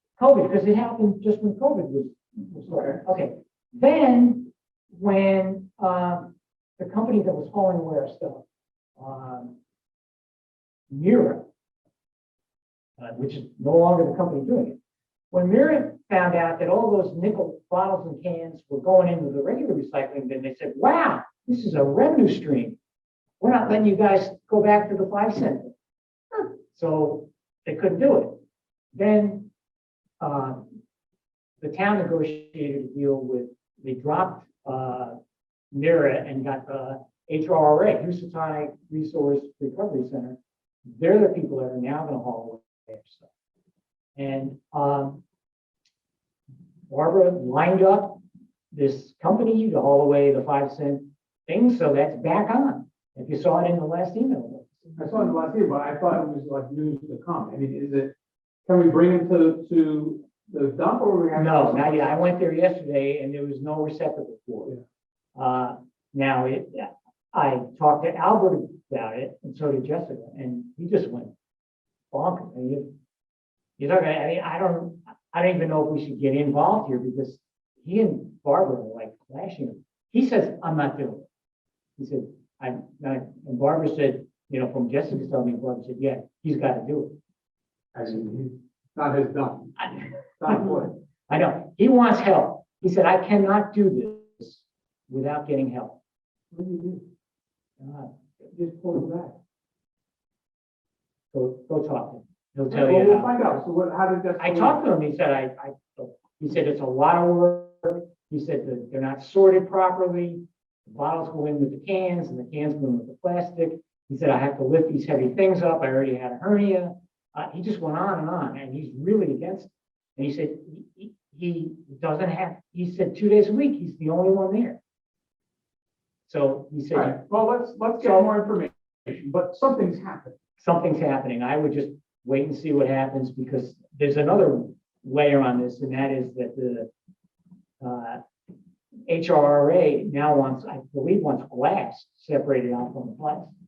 COVID, because it happened just when COVID was, was starting. okay. Then, when, um, the company that was hauling away our stuff, um, Mira, uh, which is no longer the company doing it. When Mira found out that all those nickel bottles and cans were going into the regular recycling bin, they said, wow, this is a revenue stream. We're not letting you guys go back to the five cent. thing." So they couldn't do it. Then um, the town negotiated a deal with, they dropped uh, NERA and got uh, the HRRA, Housatonic Resource Recovery Center. They're the people that are now going to haul away their stuff. And um, Barbara lined up this company to haul away the five cent thing, so that's back on. If you saw it in the last email. I saw it last year, but I thought it was like news to come. I mean, is it, can we bring him to, to the dump or we have? No, not yet. I went there yesterday and there was no receptacle for it. Uh, now it, I talked to Albert about it and so did Jessica and he just went bonkers. I mean, You're not gonna, I mean, I don't, I don't even know if we should get involved here because he and Barbara were like clashing. He says, I'm not doing it. He said, I'm not, and Barbara said, you know, from Jessica's telling me, Barbara said, yeah, he's gotta do it. I mean, he's not his dump, I- it's not what. I know, he wants help. He said, I cannot do this without getting help. What do you God, do? Just pull him back. Go, go talk to him. He'll Well, tell you. we'll how. find out. So what, how did that? I talked to him, he said, I, I, he said, it's a lot of work. He said that they're not sorted properly. The bottles go in with the cans and the cans go in with the plastic. He said, I have to lift these heavy things up. I already had a hernia. Uh, he just went on and on and he's really against. it. And he said, he, he he doesn't have, he said, two days a week, he's the only one there. So he All said, right, well, let's, let's get So- more information, but something's happened. something's happening. I would just wait and see what happens because there's another layer on this, and that is that the uh, HRRA now wants, I believe, wants glass separated out from the plastic.